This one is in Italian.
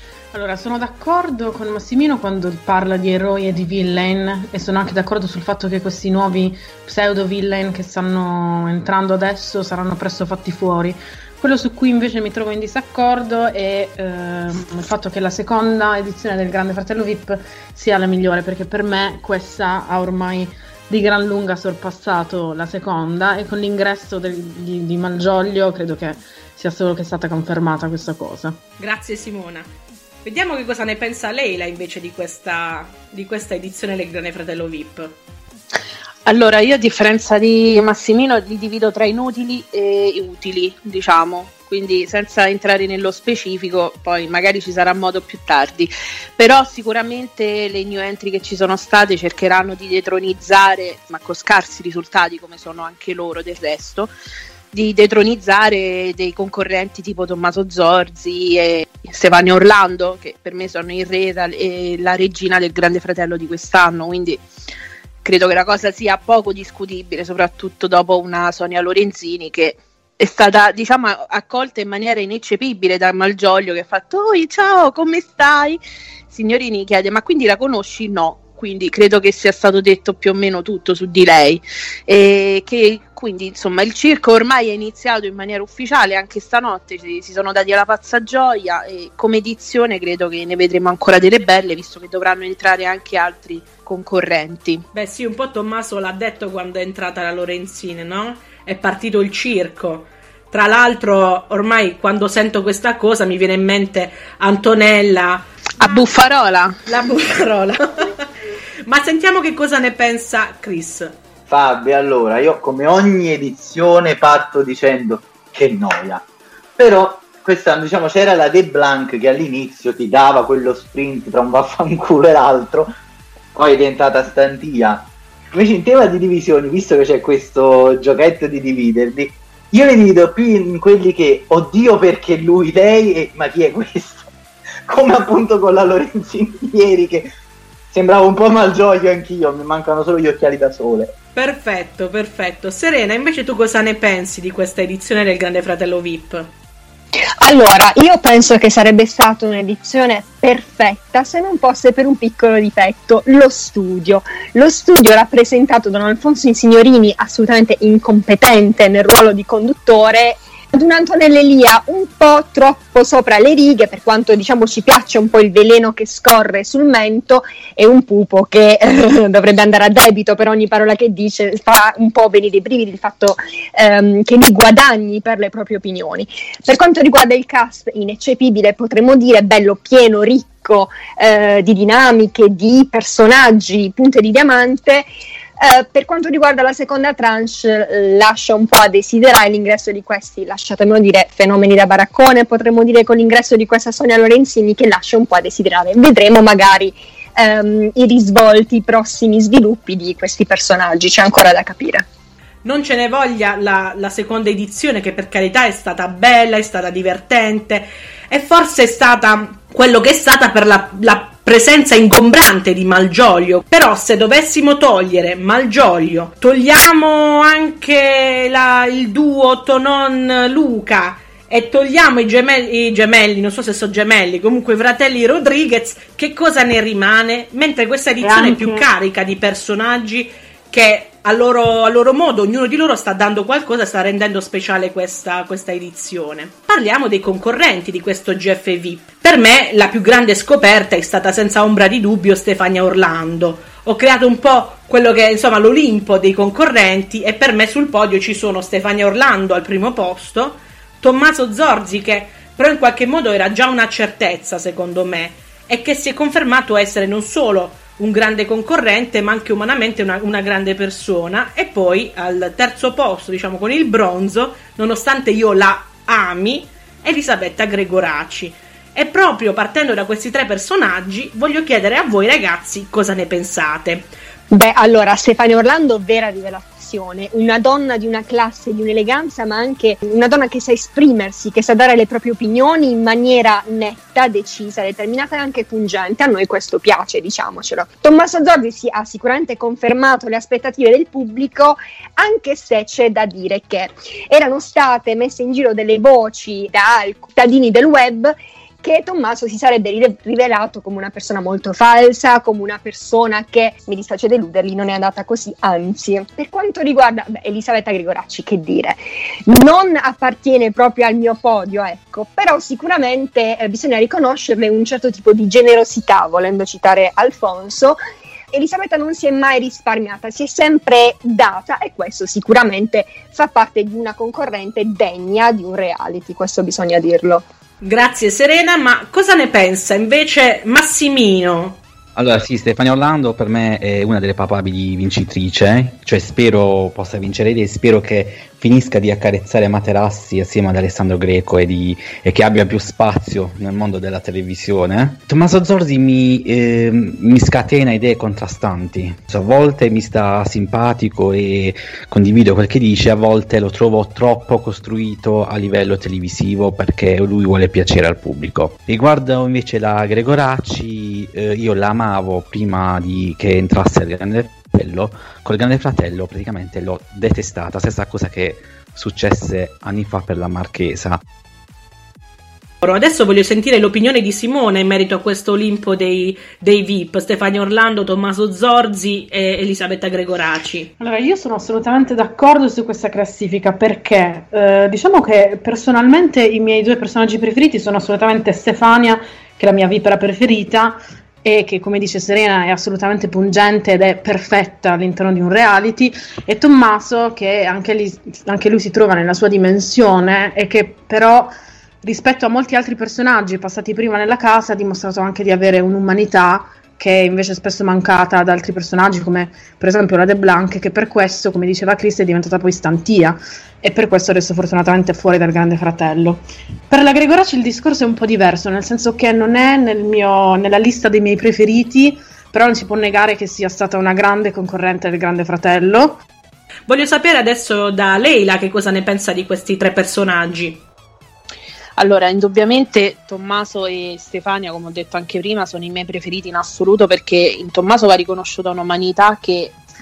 Allora, sono d'accordo con Massimino quando parla di eroi e di villain e sono anche d'accordo sul fatto che questi nuovi pseudo villain che stanno entrando adesso saranno presto fatti fuori. Quello su cui invece mi trovo in disaccordo è eh, il fatto che la seconda edizione del Grande Fratello VIP sia la migliore, perché per me questa ha ormai di gran lunga sorpassato la seconda e con l'ingresso del, di, di Malgioglio credo che sia solo che è stata confermata questa cosa. Grazie Simona. Vediamo che cosa ne pensa Leila invece di questa, di questa edizione del Grande Fratello VIP. Allora, io a differenza di Massimino li divido tra inutili e utili, diciamo, quindi senza entrare nello specifico, poi magari ci sarà modo più tardi. Però sicuramente le new entry che ci sono state cercheranno di detronizzare, ma con scarsi risultati come sono anche loro del resto, di detronizzare dei concorrenti tipo Tommaso Zorzi e Stefania Orlando, che per me sono il re e la regina del Grande Fratello di quest'anno, quindi credo che la cosa sia poco discutibile, soprattutto dopo una Sonia Lorenzini che è stata diciamo accolta in maniera ineccepibile da Malgioglio che ha fatto oh, ciao come stai? Signorini chiede ma quindi la conosci? No quindi credo che sia stato detto più o meno tutto su di lei e che quindi insomma il circo ormai è iniziato in maniera ufficiale anche stanotte si, si sono dati alla pazza gioia e come edizione credo che ne vedremo ancora delle belle visto che dovranno entrare anche altri concorrenti beh sì un po' Tommaso l'ha detto quando è entrata la Lorenzini no? è partito il circo tra l'altro, ormai quando sento questa cosa mi viene in mente Antonella. A Buffarola. La Buffarola. Ma sentiamo che cosa ne pensa Chris. Fabio, allora, io come ogni edizione parto dicendo che noia. Però quest'anno diciamo c'era la De Blanc che all'inizio ti dava quello sprint tra un vaffanculo e l'altro, poi è diventata stantia. Invece in tema di divisioni, visto che c'è questo giochetto di dividerli, io li divido più in quelli che oddio perché lui, lei e ma chi è questo? Come appunto con la Lorenzini ieri che sembrava un po' malgioglio anch'io, mi mancano solo gli occhiali da sole. Perfetto, perfetto. Serena, invece tu cosa ne pensi di questa edizione del Grande Fratello VIP? Allora, io penso che sarebbe stata un'edizione perfetta se non fosse per un piccolo difetto, lo studio. Lo studio rappresentato da un Alfonso Insignorini assolutamente incompetente nel ruolo di conduttore ad un Antonello Elia un po' troppo sopra le righe, per quanto diciamo ci piaccia un po' il veleno che scorre sul mento, e un pupo che eh, dovrebbe andare a debito per ogni parola che dice, fa un po' venire i brividi il fatto ehm, che ne guadagni per le proprie opinioni. Per quanto riguarda il cast, ineccepibile, potremmo dire bello, pieno, ricco eh, di dinamiche, di personaggi, punte di diamante. Eh, per quanto riguarda la seconda tranche, eh, lascia un po' a desiderare l'ingresso di questi, lasciatemelo dire, fenomeni da baraccone, potremmo dire con l'ingresso di questa Sonia Lorenzini che lascia un po' a desiderare. Vedremo magari ehm, i risvolti, i prossimi sviluppi di questi personaggi, c'è ancora da capire. Non ce ne voglia la, la seconda edizione, che per carità è stata bella, è stata divertente, e forse è stata quello che è stata per la, la presenza ingombrante di Malgioglio. Però se dovessimo togliere Malgioglio, togliamo anche la, il duo Tonon-Luca e togliamo i gemelli, i gemelli, non so se sono gemelli, comunque i fratelli Rodriguez, che cosa ne rimane? Mentre questa edizione anche... è più carica di personaggi che a loro, a loro, modo, ognuno di loro sta dando qualcosa, sta rendendo speciale questa, questa, edizione. Parliamo dei concorrenti di questo GFV. Per me la più grande scoperta è stata senza ombra di dubbio Stefania Orlando. Ho creato un po' quello che è insomma l'Olimpo dei concorrenti e per me sul podio ci sono Stefania Orlando al primo posto, Tommaso Zorzi che però in qualche modo era già una certezza secondo me e che si è confermato essere non solo un grande concorrente, ma anche umanamente una, una, grande persona. E poi al terzo posto, diciamo con il bronzo, nonostante io la ami, Elisabetta Gregoraci. E proprio partendo da questi tre personaggi, voglio chiedere a voi ragazzi cosa ne pensate. Beh, allora, Stefania Orlando, vera rivelazione passione, una donna di una classe, di un'eleganza, ma anche una donna che sa esprimersi, che sa dare le proprie opinioni in maniera netta, decisa, determinata e anche pungente. A noi questo piace, diciamocelo. Tommaso Zorzi si ha sicuramente confermato le aspettative del pubblico, anche se c'è da dire che erano state messe in giro delle voci da cittadini del web che Tommaso si sarebbe rivelato come una persona molto falsa, come una persona che, mi dispiace deluderli, non è andata così, anzi. Per quanto riguarda beh, Elisabetta Grigoracci, che dire, non appartiene proprio al mio podio, ecco, però sicuramente eh, bisogna riconoscerle un certo tipo di generosità, volendo citare Alfonso, Elisabetta non si è mai risparmiata, si è sempre data e questo sicuramente fa parte di una concorrente degna di un reality, questo bisogna dirlo. Grazie Serena, ma cosa ne pensa invece Massimino? Allora sì, Stefania Orlando per me è una delle papabili vincitrici, cioè spero possa vincere lei spero che finisca di accarezzare Materassi assieme ad Alessandro Greco e, di, e, che abbia più spazio nel mondo della televisione. Tommaso Zorzi mi, eh, mi scatena idee contrastanti, a volte mi sta simpatico e condivido quel che dice, a volte lo trovo troppo costruito a livello televisivo perché lui vuole piacere al pubblico. Riguardo invece la Gregoracci, eh, io la amavo prima di che entrasse al Grande Fratello, col Grande Fratello praticamente l'ho detestata, stessa cosa che successe anni fa per la Marchesa. Adesso voglio sentire l'opinione di Simone in merito a questo Olimpo dei, dei VIP, Stefania Orlando, Tommaso Zorzi e Elisabetta Gregoraci. Allora, io sono assolutamente d'accordo su questa classifica perché eh, diciamo che personalmente i miei due personaggi preferiti sono assolutamente Stefania, che è la mia vipera preferita, e che come dice Serena è assolutamente pungente ed è perfetta all'interno di un reality. E Tommaso che anche, lì, anche lui si trova nella sua dimensione e che però rispetto a molti altri personaggi passati prima nella casa ha dimostrato anche di avere un'umanità che è invece spesso mancata ad altri personaggi come per esempio la De Blanc che per questo come diceva Chris è diventata poi stantia e per questo adesso fortunatamente è fuori dal Grande Fratello per la Gregoraci il discorso è un po' diverso nel senso che non è nel mio, nella lista dei miei preferiti però non si può negare che sia stata una grande concorrente del Grande Fratello Voglio sapere adesso da Leila che cosa ne pensa di questi tre personaggi. Allora, indubbiamente Tommaso e Stefania, come ho detto anche prima, sono i miei preferiti in assoluto perché in Tommaso va riconosciuta un'umanità che